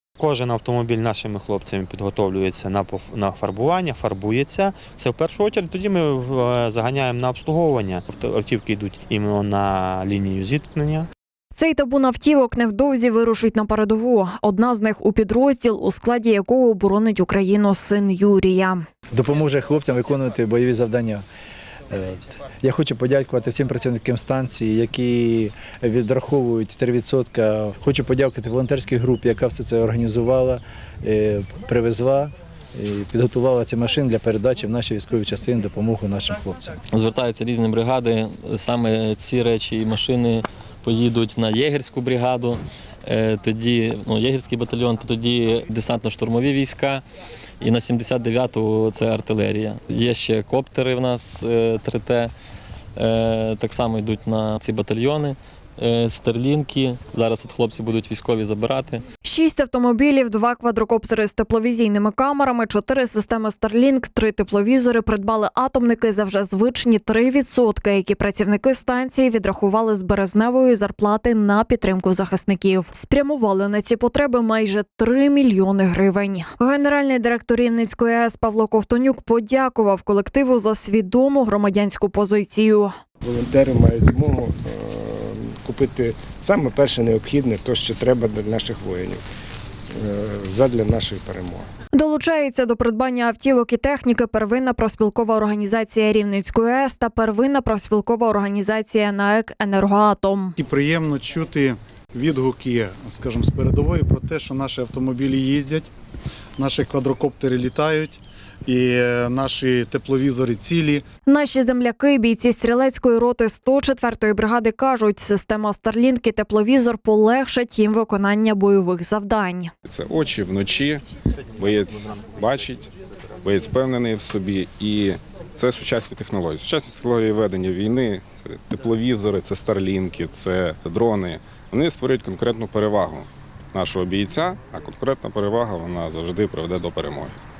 Кожен автомобіль нашими хлопцями підготовлюється на на фарбування, фарбується. Це в першу чергу. Тоді ми е, заганяємо на обслуговування. Автівки йдуть іменно на лінію зіткнення. Цей табун автівок невдовзі вирушить на передову. Одна з них у підрозділ, у складі якого оборонить Україну син Юрія. допоможе хлопцям виконувати бойові завдання. Е, Я хочу подякувати всім працівникам станції, які відраховують 3%. Хочу подякувати волонтерській групі, яка все це організувала, е, привезла підготувала ці машини для передачі в наші військові частини допомогу нашим хлопцям. Звертаються різні бригади. Саме ці речі і машини поїдуть на єгерську бригаду, е, тоді ну, єгерський батальйон, тоді десантно-штурмові війська. І на 79-ту це артилерія. Є ще коптери в нас е, 3Т. е, Так само йдуть на ці батальйони. Е, Стерлінки. Зараз от хлопці будуть військові забирати. Шість автомобілів, два квадрокоптери з тепловізійними камерами, чотири системи Starlink, три тепловізори придбали атомники за вже звичні 3%, які працівники станції відрахували з березневої зарплати на підтримку захисників. Спрямували на ці потреби майже 3 мільйони гривень. Генеральний директор Рівненської АЕС Павло Ковтонюк подякував колективу за свідому громадянську позицію. волонтери мають змогу е, купити саме перше необхідне, то, що треба для наших воїнів, е, задля нашої перемоги. Долучається до придбання автівок і техніки первинна профспілкова організація Рівненської АЕС та первинна профспілкова організація НАЕК Енергоатом. І приємно чути відгуки, скажімо, з передової про те, що наші автомобілі їздять, наші квадрокоптери літають, і е, наші тепловізори цілі. Наші земляки, бійці стрілецької роти 104-ї бригади кажуть, система Starlink і тепловізор полегшать їм виконання бойових завдань. Це очі вночі, боєць бачить, боєць впевнений в собі. І це сучасні технології. Сучасні технології ведення війни, це тепловізори, це старлінки, це дрони. Вони створюють конкретну перевагу нашого бійця, а конкретна перевага вона завжди приведе до перемоги.